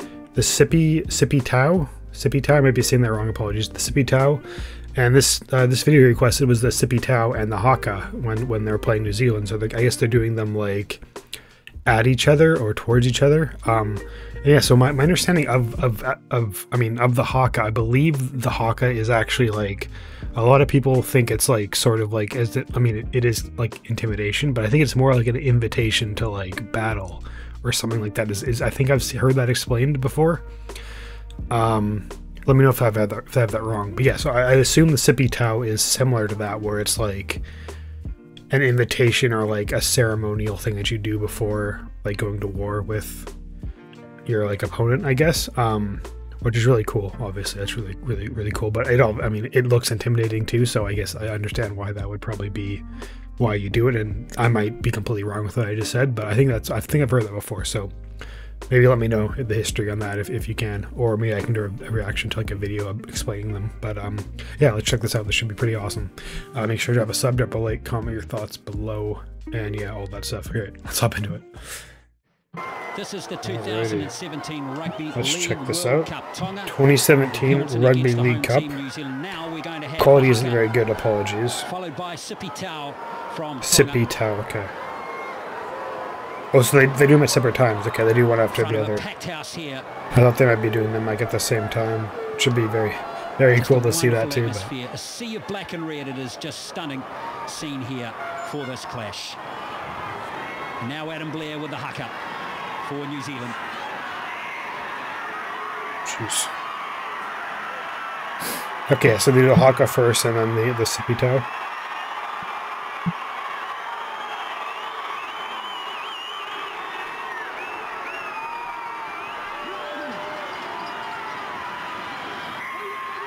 the Sipi, Sipi Tau? Sipi Tau, I might be saying that wrong, apologies. The Sipi Tau. And this uh, this video requested was the Sipi Tau and the Haka when, when they were playing New Zealand. So I guess they're doing them like at each other or towards each other. Um, yeah, so my, my understanding of, of, of, I mean, of the Haka, I believe the Haka is actually like, a lot of people think it's like sort of like, as it, I mean, it, it is like intimidation, but I think it's more like an invitation to like battle or something like that. Is, is I think I've heard that explained before. Um, let me know if I've had that, if I have that wrong. But yeah, so I, I assume the Sipi Tau is similar to that, where it's like, an invitation or like a ceremonial thing that you do before like going to war with your like opponent, I guess. Um, which is really cool. Obviously, that's really, really, really cool. But it all, I mean, it looks intimidating too. So I guess I understand why that would probably be why you do it. And I might be completely wrong with what I just said, but I think that's, I think I've heard that before. So maybe let me know the history on that if, if you can or maybe i can do a, reaction to like a video explaining them but um yeah let's check this out this should be pretty awesome uh, make sure to have a sub drop a like comment your thoughts below and yeah all that stuff okay let's hop into it this is the 2017 Alrighty. Rugby Let's League check this World out. 2017 Rugby League Cup. Quality isn't very good, apologies. Followed by Sipi Tau from Sipi Tau, okay. Oh, so they, they do them at separate times. Okay, they do one after the other. I thought they might be doing them like at the same time. It should be very, very cool to see that too. But. A sea of black and red. It is just stunning scene here for this clash. Now Adam Blair with the haka for New Zealand. Jeez. Okay, so they do the haka first and then the, the Sipi